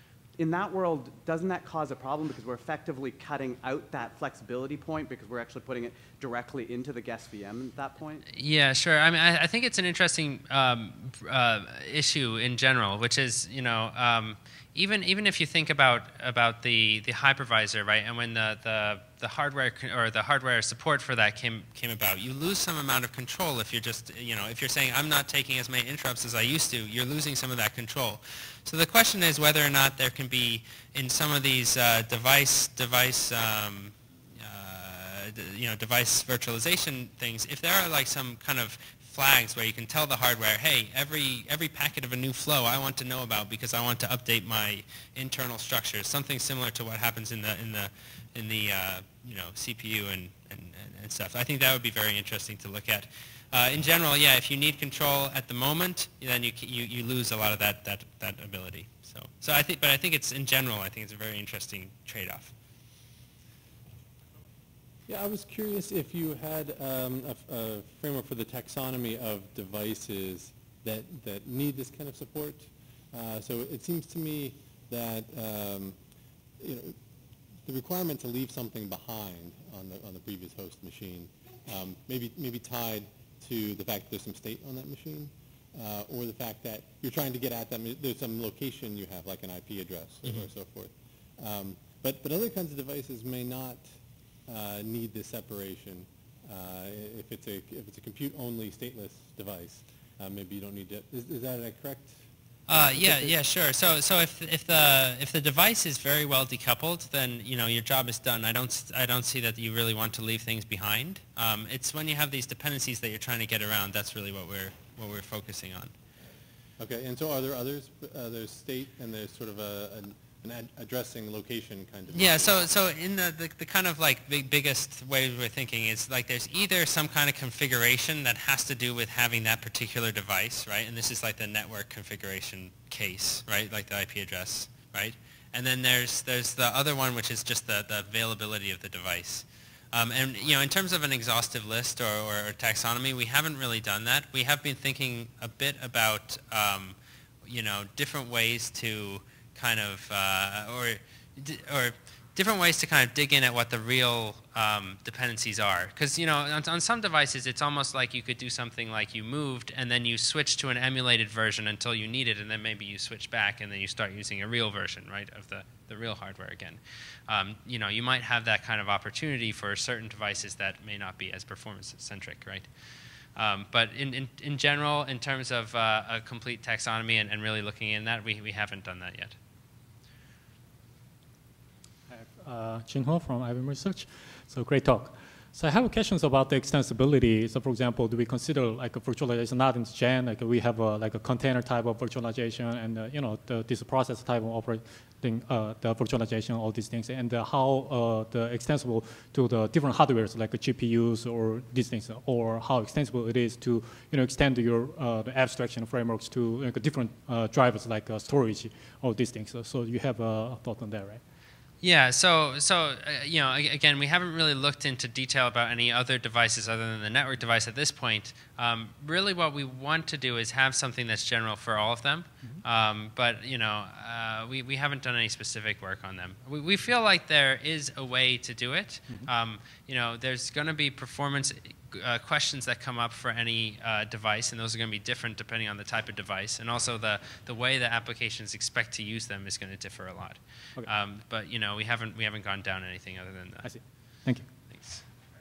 in that world, doesn't that cause a problem because we're effectively cutting out that flexibility point because we're actually putting it directly into the guest VM at that point? Yeah, sure. I mean, I, I think it's an interesting um, uh, issue in general, which is, you know, um, even even if you think about about the the hypervisor, right, and when the the the hardware or the hardware support for that came came about, you lose some amount of control if you're just you know if you're saying I'm not taking as many interrupts as I used to, you're losing some of that control. So the question is whether or not there can be in some of these uh, device device um, uh, you know device virtualization things, if there are like some kind of flags where you can tell the hardware, hey, every, every packet of a new flow I want to know about because I want to update my internal structures, something similar to what happens in the, in the, in the uh, you know, CPU and, and, and stuff. I think that would be very interesting to look at. Uh, in general, yeah, if you need control at the moment, then you, you, you lose a lot of that, that, that ability. So, so I think, but I think it's, in general, I think it's a very interesting trade-off. Yeah, I was curious if you had um, a, a, framework for the taxonomy of devices that, that need this kind of support. Uh, so it seems to me that um, you know, the requirement to leave something behind on the, on the previous host machine, um, maybe, maybe tied to the fact that there's some state on that machine, uh, or the fact that you're trying to get at them, there's some location you have, like an IP address or- or so forth. Um, But, but other kinds of devices may not need this separation. Uh, If it's a, if it's a compute-only stateless device, uh, maybe you don't need to, is, is that a correct? Uh, yeah, yeah, sure. So, so if, if the if the device is very well decoupled, then you know your job is done. I don't I don't see that you really want to leave things behind. Um, it's when you have these dependencies that you're trying to get around. That's really what we're what we're focusing on. Okay, and so are there others? Uh, There's state and there's sort of a, an- an ad- addressing location kind of. Yeah, so so in the, the, the kind of like big, biggest way we're thinking is like there's either some kind of configuration that has to do with having that particular device, right? And this is like the network configuration case, right? Like the IP address, right? And then there's there's the other one which is just the, the availability of the device. Um, and you know, in terms of an exhaustive list or, or, or taxonomy, we haven't really done that. We have been thinking a bit about um, you know different ways to kind of uh, or or different ways to kind of dig in at what the real um, dependencies are. Because you know, on, on some devices, it's almost like you could do something like you moved and then you switch to an emulated version until you need it, and then maybe you switch back and then you start using a real version, right, of the the real hardware again. Um, you know, you might have that kind of opportunity for certain devices that may not be as performance centric, right? Um, but in, in, in general, in terms of uh, a complete taxonomy and, and really looking in that, we, we haven't done that yet. Uh, from IBM Research. So great talk. So I have questions about the extensibility. So for example, do we consider like a virtualization not in Gen, like we have a, like a container type of virtualization and uh, you know the, this process type of operating uh, the virtualization, all these things, and uh, how uh, the extensible to the different hardwares like GPUs or these things, or how extensible it is to you know extend your uh, the abstraction frameworks to like, different uh, drivers like storage, all these things. So, so you have a thought on that, right? Yeah, so so uh, you know, again, we haven't really looked into detail about any other devices other than the network device at this point. Um, really, what we want to do is have something that's general for all of them. Um, but you know, uh, we we haven't done any specific work on them. We we feel like there is a way to do it. Um, you know, there's going to be performance. Uh, questions that come up for any uh, device, and those are going to be different depending on the type of device, and also the, the way the applications expect to use them is going to differ a lot. Okay. Um, but you know, we haven't we haven't gone down anything other than that. I see. Thank you. Thanks.